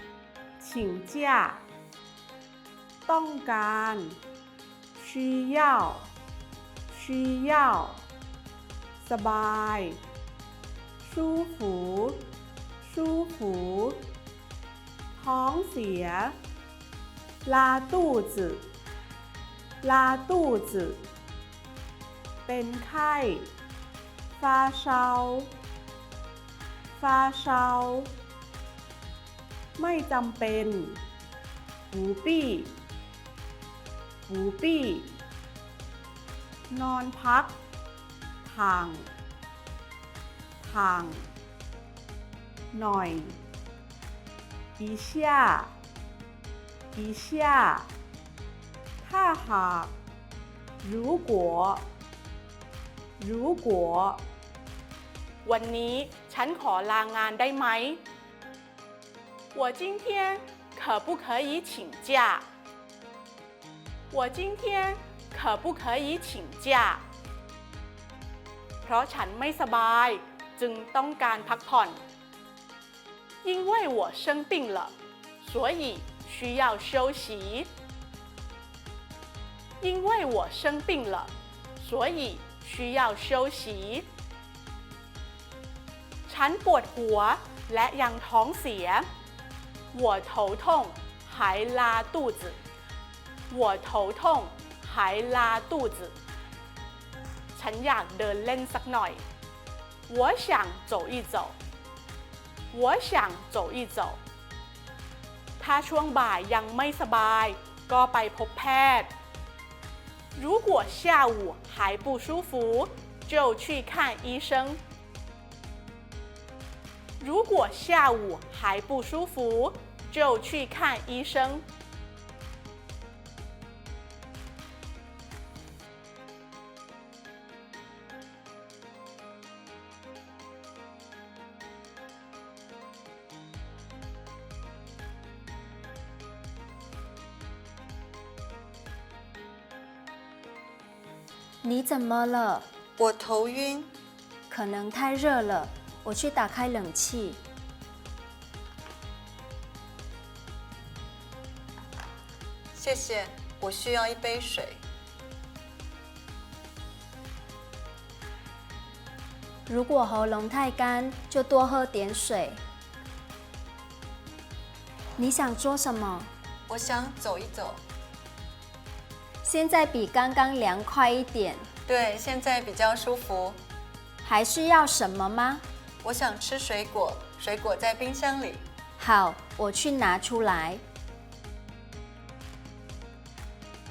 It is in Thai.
请假。动感，需要，需要。สบาย，舒服，舒服。ท้องเสีย，拉肚子，拉肚子。 เป็นไข้ฟาเชาฟาเชาไม่จำเป็นหูปี้หูปี้ นอนพัก ทาง ทาง หน่อยอีเชียอีเชียถ้าหาก如果如果问你参考 lane 我今天可不可以请假？我今天可不可以请假？早晨没事儿吧真当肝怕因为我生病了所以需要休息。因为我生病了所以需要休息ฉันปวดหัวและยังท้องเสีย我头痛还拉肚子我头痛还拉肚子ฉันอยากเดินเล่นสักหน่อย我想走一走我想走一走ถ้าช่วงบ่ายยังไม่สบาย ก็ไปพบแพทย์ 如果下午还不舒服就去看医生。如果下午还不舒服就去看医生。你怎么了？我头晕，可能太热了，我去打开冷气。谢谢，我需要一杯水。如果喉咙太干，就多喝点水。你想做什么？我想走一走。现在比刚刚凉快一点。对，现在比较舒服。还需要什么吗？我想吃水果，水果在冰箱里。好，我去拿出来。